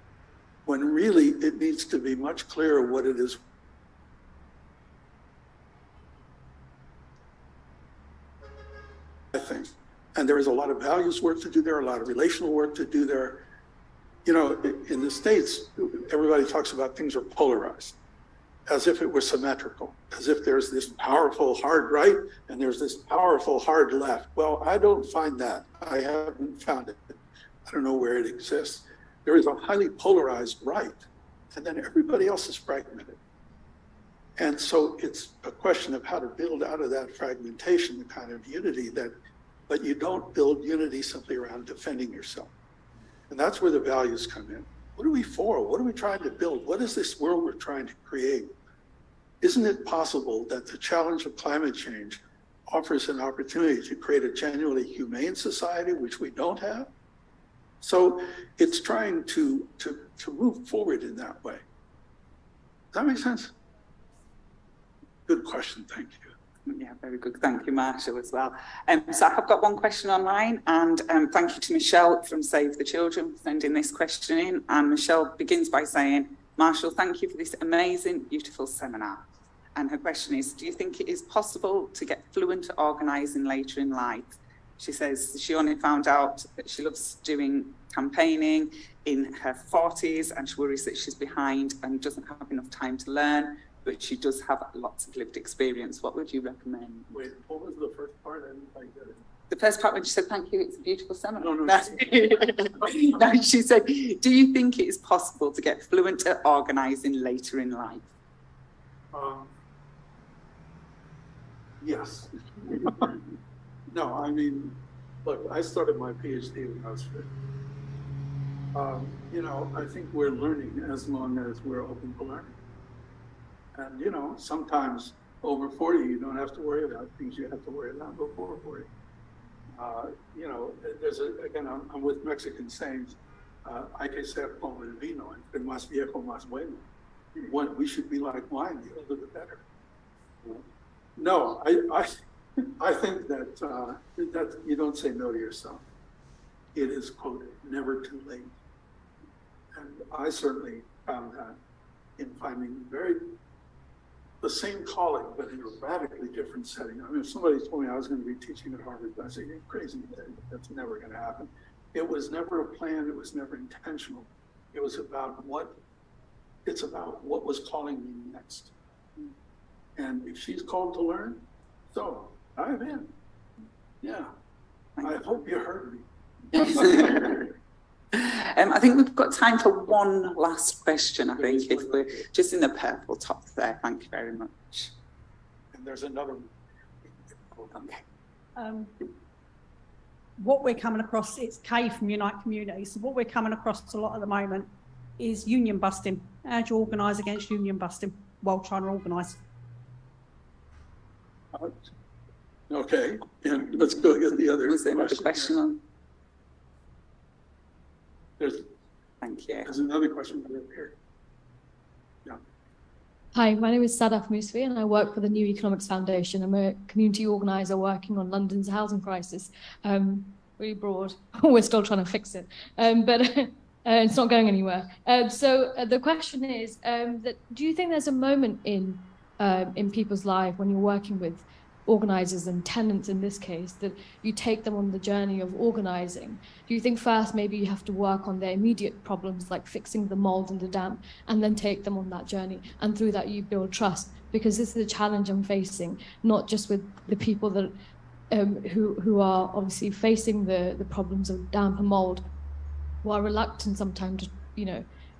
When really it needs to be much clearer what it is I think. And there is a lot of values work to do there, a lot of relational work to do there. You know, in the States, everybody talks about things are polarized as if it were symmetrical, as if there's this powerful hard right and there's this powerful hard left. Well, I don't find that. I haven't found it. I don't know where it exists. There is a highly polarized right, and then everybody else is fragmented. And so it's a question of how to build out of that fragmentation the kind of unity that, but you don't build unity simply around defending yourself. And that's where the values come in. What are we for? What are we trying to build? What is this world we're trying to create? Isn't it possible that the challenge of climate change offers an opportunity to create a genuinely humane society, which we don't have? So it's trying to, to, to move forward in that way. Does that make sense? Good question. Thank you. Yeah, very good. Thank you, Marshall, as well. Um, so I have got one question online, and um, thank you to Michelle from Save the Children for sending this question in. And Michelle begins by saying, Marshall, thank you for this amazing, beautiful seminar. And her question is, do you think it is possible to get fluent at organising later in life? She says she only found out that she loves doing campaigning in her 40s and she worries that she's behind and doesn't have enough time to learn but she does have lots of lived experience. What would you recommend? Wait, what was the first part? I didn't quite. The first part when she said, thank you, it's a beautiful seminar. No, no, no. no, she said, do you think it is possible to get fluent at organising later in life? Um, yes. no, I mean, look, I started my PhD when I was 50. Um, you know, I think we're learning as long as we're open to learning. And, you know, sometimes over 40, you don't have to worry about things you have to worry about before 40. Uh, you know, there's a, again, I'm, I'm with Mexican sayings, uh, hay que ser como el vino, entre más viejo, más bueno. One, we should be like wine, the older the better. No, I, I, I think that, uh, that you don't say no to yourself. It is, quote, never too late. And I certainly found that in finding very the same calling, but in a radically different setting. I mean, if somebody told me I was going to be teaching at Harvard, I'd say, you're crazy. That's never going to happen. It was never a plan. It was never intentional. It was about what, it's about what was calling me next. And if she's called to learn, so I'm in. Yeah. I hope you heard me. Um, I think we've got time for one last question. I think if we're just in the purple top there. Thank you very much. And there's another. um, what we're coming across, it's Kay from Unite Communities. So what we're coming across a lot at the moment is union busting. How do you organise against union busting while trying to organise? Okay, and let's go get the other. Was there another question on? There's, Thank you. there's another question over here. Hi, my name is Sadaf Musfi and I work for the New Economics Foundation. I'm a community organiser working on London's housing crisis. Um, really broad. We're still trying to fix it, um, but uh, it's not going anywhere. Uh, so uh, the question is um, that do you think there's a moment in uh, in people's life when you're working with organisers and tenants in this case that you take them on the journey of organising? Do you think first maybe you have to work on their immediate problems like fixing the mold and the damp and then take them on that journey and through that you build trust? Because this is a challenge I'm facing, not just with the people that um, who who are obviously facing the the problems of damp and mold, who are reluctant sometimes to you know